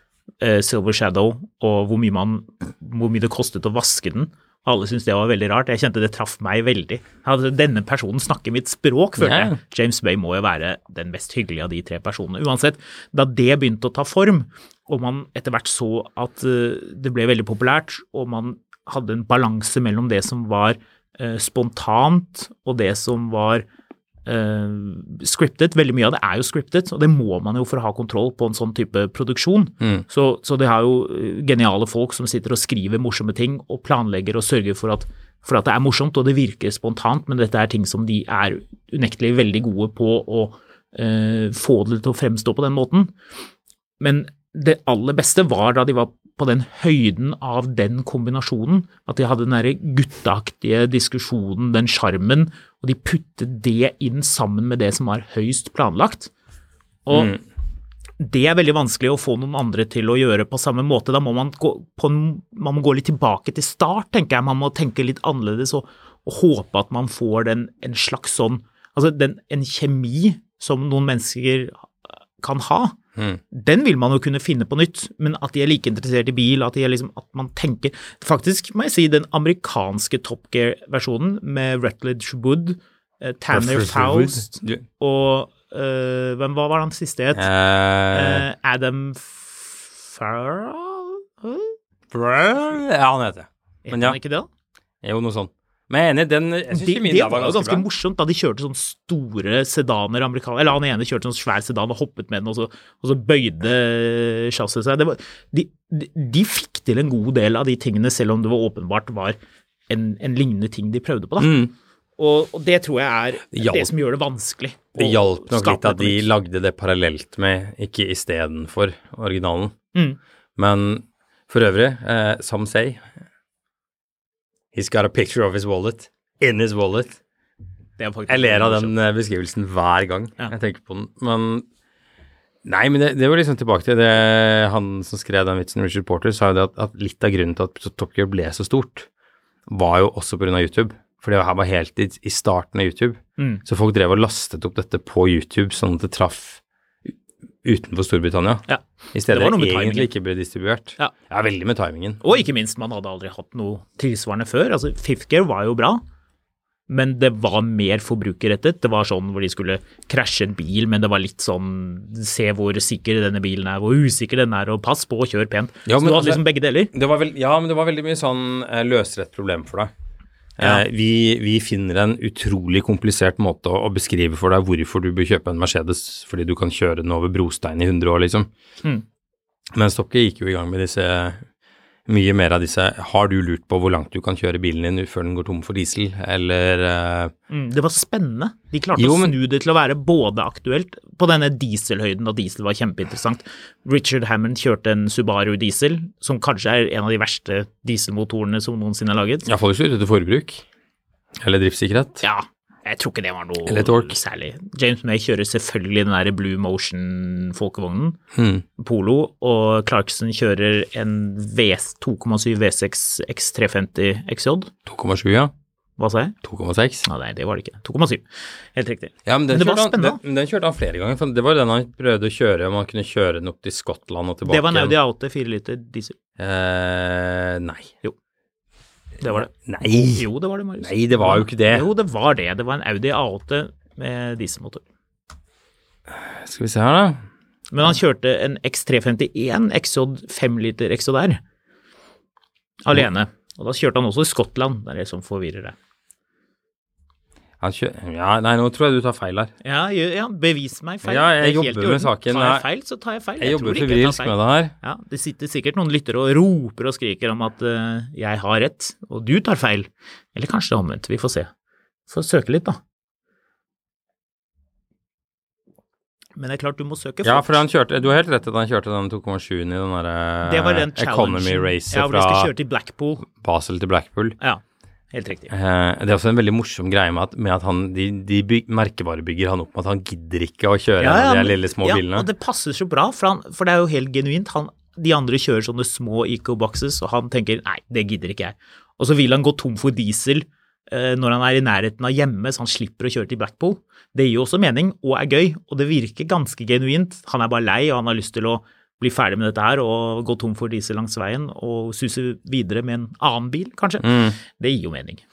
eh, Silver Shadow, og hvor mye, man, hvor mye det kostet å vaske den. Alle syntes det var veldig rart. Jeg kjente det traff meg veldig. Altså, Denne personen snakker mitt språk, følte Ja. jeg. James Bay må jo være den mest hyggelige av de tre personene. Uansett, da det begynte å ta form, og man etter hvert så at eh, det ble veldig populært, og man hadde en balanse mellom det som var eh, spontant og det som var eh, scriptet. Veldig mye av det er jo scriptet, og det må man jo for å ha kontroll på en sånn type produksjon. Så, så det er jo eh, geniale folk som sitter og skriver morsomme ting og planlegger og sørger for at, for at det er morsomt og det virker spontant, men dette er ting som de er unektelig veldig gode på å eh, få det til å fremstå på den måten. Men det aller beste var da de var på den høyden av den kombinasjonen, at de hadde den derre gutteaktige diskusjonen, den sjarmen, og de puttet det inn sammen med det som var høyst planlagt. Og det er veldig vanskelig å få noen andre til å gjøre på samme måte. Da må man gå, på en, man må gå litt tilbake til start, tenker jeg. Man må tenke litt annerledes og, og håpe at man får den, en slags sånn Altså den, en kjemi som noen mennesker kan ha. Den vil man jo kunne finne på nytt, men at de er like interessert i bil, at, de er liksom, at man tenker Faktisk må jeg si den amerikanske Top Gear-versjonen med Rutledge Wood, eh, Tanner Faust Du, og eh, hvem, Hva var den siste het? eh, Eh, Adam Farrell? Heter ja, han heter det. Men ja, han ikke det? da? jo, noe sånt. Men jeg er enig, den jeg synes Det, kjemien det der var jo ganske bra. morsomt da de kjørte sånne store sedaner amerikaner, Eller han ene kjørte sånn svær sedan og hoppet med den, og så, og så bøyde chassiset seg. Det var, de, de, de fikk til en god del av de tingene, selv om det var åpenbart var en, en lignende ting de prøvde på. da. Og, og det tror jeg er Mm. Det hjalp. det som gjør det vanskelig. Det å hjalp nok skape litt at dette på de nytt. lagde det parallelt med, ikke istedenfor originalen. Mm. Men for øvrig, eh, some say He's got a picture of his wallet in his wallet. Det er faktisk Jeg ler av morsomt. den eh, beskrivelsen hver gang Ja. jeg tenker på den. Men Nei, men det, det var liksom tilbake til det han som skrev den vitsen, Richard Porter, sa jo det at, at litt av grunnen til at Top Gear ble så stort, var jo også pga. YouTube. For det her var helt i, i starten av YouTube. Mm. Så folk drev og lastet opp dette på YouTube, sånn at det traff u- utenfor Storbritannia. Ja. I steder Det var noe det med egentlig timingen. ikke ble distribuert. Ja. veldig med timingen. Og ikke minst, man hadde aldri hatt noe tilsvarende før. Altså, Fifth Gear var jo bra, men det var mer forbrukerrettet. Det var sånn hvor de skulle krasje en bil, men det var litt sånn se hvor sikker denne bilen er, hvor usikker den er, og pass på og kjør pent. Ja, Så men du altså- hadde liksom begge deler. Det var vel, ja, men det var veldig mye sånn eh, løser et problem for deg. Eh, vi, vi finner en utrolig komplisert måte å, å beskrive for deg hvorfor du bør kjøpe en Mercedes fordi du kan kjøre den over brostein i 100 år, liksom. Men Stokke gikk jo i gang med disse mye mer av disse Har du lurt på hvor langt du kan kjøre bilen din før den går tom for diesel, eller eh, Mm, det var spennende. De klarte Jo, å men- snu det til å være både aktuelt på denne dieselhøyden, da diesel var kjempeinteressant. Richard Hammond kjørte en Subaru diesel, som kanskje er en av de verste dieselmotorene som noensinne er laget. Iallfall ikke ute til forbruk. Eller driftssikkerhet. Ja, jeg tror ikke det var noe Eller et ork. særlig. James May kjører selvfølgelig den der Blue Motion-folkevognen, Hmm. Polo, og Clarkson kjører en VS 2,7 V6 X350 XJ. 2,7, ja. Hva sa jeg? 2,6. Ah, nei, det var det ikke. 2,7. Helt riktig. Ja, men den, Men det var kjørte han, spennende. den, men den kjørte han flere ganger. For det var jo den han prøvde å kjøre, om han kunne kjøre den opp til Skottland og tilbake. Det var en Audi igjen. A8 4 liter diesel. Eh, nei. Det var det. Nei. Jo, det var det, Marius. Nei, det var jo ikke det. Jo, det var det. Det var en Audi A8 med dieselmotor. Skal vi se her, da. Men han kjørte en X351 XJ 5 liter XJR alene. Og da kjørte han også i Skottland. Det er det som forvirrer deg. Han kjø ja, nei, nå tror jeg du tar feil her. Ja, jo- ja, bevis meg feil. Ja, jeg Det er helt jobber i orden. med saken. Tar jeg Nei. feil, så tar jeg feil. Jeg, jobber tror ikke jeg tar febrilsk feil. med det her. Ja, det sitter sikkert noen lyttere og roper og skriker om at eh, jeg har rett, og du tar feil. Eller kanskje det er omvendt. Vi får se. Får søke litt, da. Men det er klart, du må søke fort. Ja, for han kjørte, du har helt rett i at han kjørte den 2,7-en i den det var derre den challengen. Eh, Economy Racer ja, hvor de fra skal kjøre til Blackpool. Basel til Blackpool. Ja, helt riktig. Eh, det er også en veldig morsom greie med at, med at han, de, de byg, merkevarebygger han opp med at han gidder ikke å kjøre en av de her men- lille små ja, bilene. og det passer så bra, for, han, for det er jo helt genuint. Han, de andre kjører sånne små eco-boxes, og han tenker nei, det gidder ikke jeg. Og så vil han gå tom for diesel eh, når han er i nærheten av hjemme, så han slipper å kjøre til Blackpool. Det gir jo også mening, og er gøy, og det virker ganske genuint. Han er bare lei, og han har lyst til å bli ferdig med dette her og gå tom for diesel langs veien og suse videre med en annen bil, kanskje. Mm. Det gir jo mening.